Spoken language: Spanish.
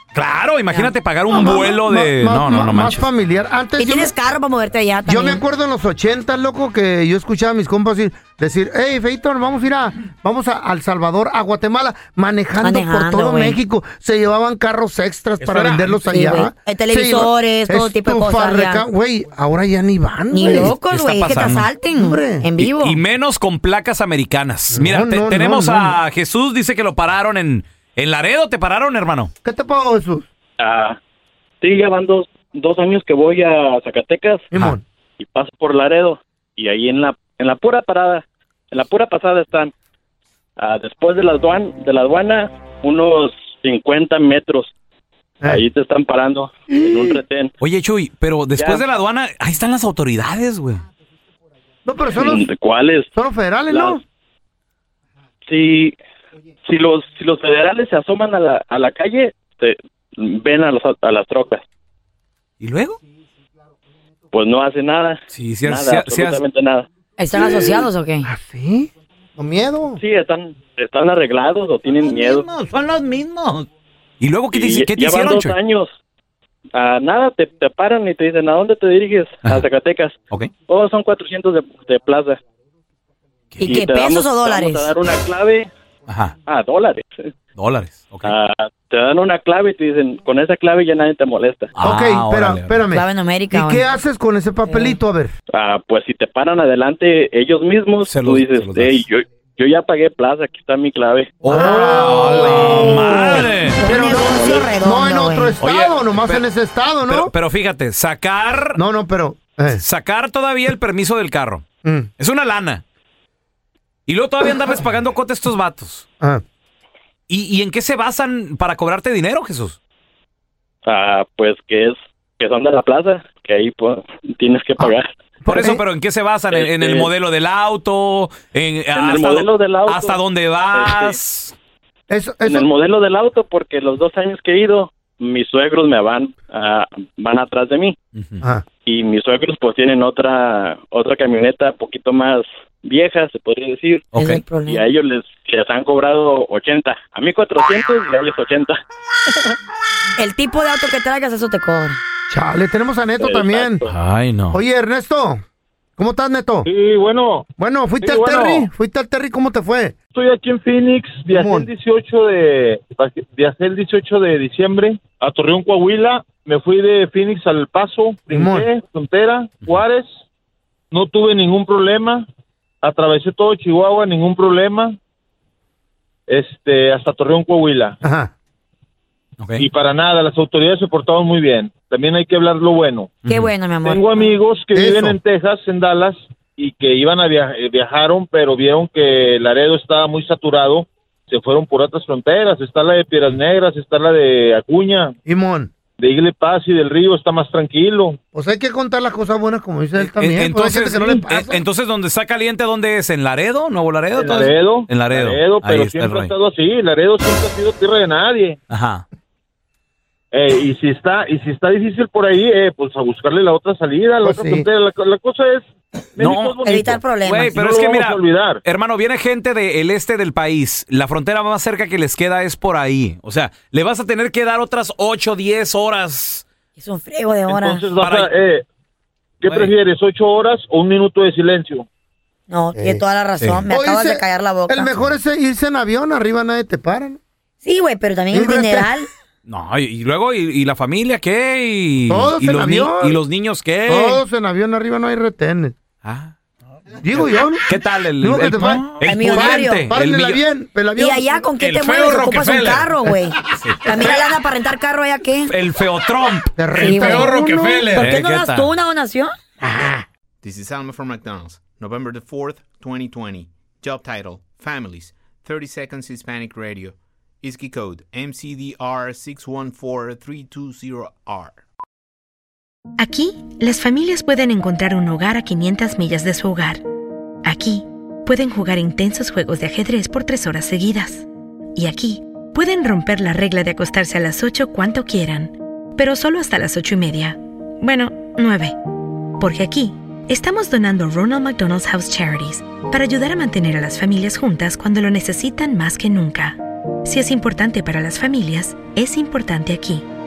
Claro, imagínate pagar un vuelo de... Más- No, no, más- no Más manches. familiar. Antes Y yo tienes me- carro para moverte allá también. Yo me acuerdo en los 80, loco, que yo escuchaba a mis compas decir, decir hey, Feito, vamos a ir a, vamos a, al Salvador, a Guatemala, manejando, por Manejando, todo güey. México. Se llevaban carros extras para era venderlos antes, güey. allá. Eh, televisores, Se todo tipo de cosas, estufarreca- ya. Güey, ahora ya ni van, Ni güey. locos, está güey, que te pasando? asalten en vivo. Y, y menos con placas americanas. Mira, No, te- no, tenemos no, no. a Jesús, dice que lo pararon en, en Laredo, ¿te pararon, hermano? ¿Qué te pago, Jesús? Ah, sí, ya van dos, dos años que voy a Zacatecas y paso por Laredo y ahí en la en la pura parada, en la pura pasada están ah, después de la aduana, de la aduana unos 50 metros. Ah, Eh, Ahí te están parando en un retén. Oye, Chuy, pero después Ya. de la aduana, ahí están las autoridades, güey. No, pero son los, ¿Cuáles? Son los federales, ¿no? Si, si, los, si los federales se asoman a la, a la calle, te- ven a, los, a las trocas. ¿Y luego? Pues no hace nada. Sí, sí, nada, sí, sí, absolutamente nada. ¿Están asociados o qué? ¿Ah, ¿Sí? ¿Con miedo? Sí, están, están arreglados o tienen miedo. son los mismos. ¿Y luego Ah, qué te, Y qué te ya van hicieron, dos Chuy? años. A nada, te, te paran y te dicen, ¿a dónde te diriges? A Zacatecas. Ok. Oh, son 400 de, de plaza. ¿Y qué, te pesos damos- o te dólares? Vamos a dar una clave. Ajá. Ah, dólares. Dólares. Ah, te dan una clave y te dicen, con esa clave ya nadie te molesta. Ah, Ah, ok, espera, espérame. Clave numérica, ¿Y qué güey. haces con ese papelito? A ver. Ah, pues si te paran adelante ellos mismos, tú dices, "Ey, yo, yo ya pagué plaza, aquí está mi clave. Oh, madre! Pero no, no en otro estado, nomás pero- en ese estado, ¿no? Pero, pero fíjate, sacar... No, no, pero... eh, mm, Sacar todavía el permiso del carro. Es una lana. Y luego todavía andarles pagando cote a estos vatos. Ah. ¿Y, y en qué se basan para cobrarte dinero, Jesús? Ah, pues que es que son de la plaza, que ahí pues, tienes Ah, que pagar. Por eso, pero ¿en qué se basan? ¿En, en el Este- modelo del auto? ¿En, En el modelo del auto. Ah, ¿Hasta dónde vas? En el modelo del auto, porque los dos años que he ido, mis suegros me van, ah, van atrás de mí. Ah, Y mis suegros pues tienen otra, otra camioneta poquito más vieja, se podría decir. Y a ellos les, les han cobrado 80. A mí 400 y a ellos 80. El tipo de auto que traigas, eso te cobra. Chale, tenemos a Neto también. Ay, no. Oye, Ernesto, ¿cómo estás, Neto? Sí, bueno. Bueno, fuiste Sí, al bueno. Terry, fuiste al Terry, ¿cómo te fue? Estoy aquí en Phoenix, viajé el 18 de, viajé el 18 de diciembre a Torreón, Coahuila. Me fui de Phoenix al Paso, brinqué, frontera, Juárez. No tuve ningún problema. Atravesé todo Chihuahua, ningún problema. Este, hasta Torreón, Coahuila. E- Y para nada, las autoridades se portaron muy bien. También hay que hablar lo bueno. Qué bueno, mi amor. Tengo amigos que Eso. viven en Texas, en Dallas, y que iban a via- eh, viajaron, pero vieron que Laredo estaba muy saturado. Se fueron por otras fronteras. Está la de Piedras Negras, está la de Acuña. Imón. De Igle Paz y del Río está más tranquilo. Pues hay que contar las cosas buenas como dice él también. En- pues hay gente entonces, que no le en- entonces, ¿dónde está caliente? ¿Dónde es? ¿En Laredo? ¿Nuevo Laredo? En ¿Todo eso? Laredo. En Laredo. Laredo, Ahí pero está el siempre ha rollo. estado así. Laredo siempre ha sido tierra de nadie. Ajá. Eh, y si está y si está difícil por ahí, eh, pues a buscarle la otra salida, la Pues otra sí. frontera. La, co- la cosa es México es bonito. Güey, pero No es lo que vamos mira, a olvidar. hermano, viene gente del este del país. La frontera más cerca que les queda es por ahí. O sea, le vas a tener que dar otras 8, 10 horas. Es un friego de hora. Entonces vas a- eh, ¿qué Güey. prefieres, ocho horas o un minuto de silencio? No, tiene toda la razón. Me O acabas irse- de callar la boca. El mejor es irse en avión, arriba nadie te para. ¿no? Sí, güey, pero también el Un respeto. dineral. No, y, y luego, y, y la familia qué? ¿Y, Todos y en los, ni- avión. y los niños qué? Todos en avión, arriba no hay retenes. Ah. Digo yo, ¿no? ¿Qué tal el, Digo que el- te pa- el el millonario. pudiente, el Párenle millo- bien, el avión. ¿Y allá con qué El te feo mueves? Ocupas un Rockefeller. carro, güey. Sí. También la lana para rentar carro allá, ¿qué? El feo Trump. Eh, Sí, güey. ¿Por qué no ¿qué das tal? tú una donación? This is Alma from McDonald's, November the 4th, 2020. Job title Families, 30 Seconds Hispanic Radio. ISKI code MCDR614320R. Aquí, las familias pueden encontrar un hogar a 500 millas de su hogar. Aquí, pueden jugar intensos juegos de ajedrez por tres horas seguidas. Y aquí, pueden romper la regla de acostarse a las 8 cuanto quieran, pero solo hasta las 8 y media. Bueno, 9. Porque aquí, estamos donando Ronald McDonald's House Charities para ayudar a mantener a las familias juntas cuando lo necesitan más que nunca. Si es importante para las familias, es importante aquí.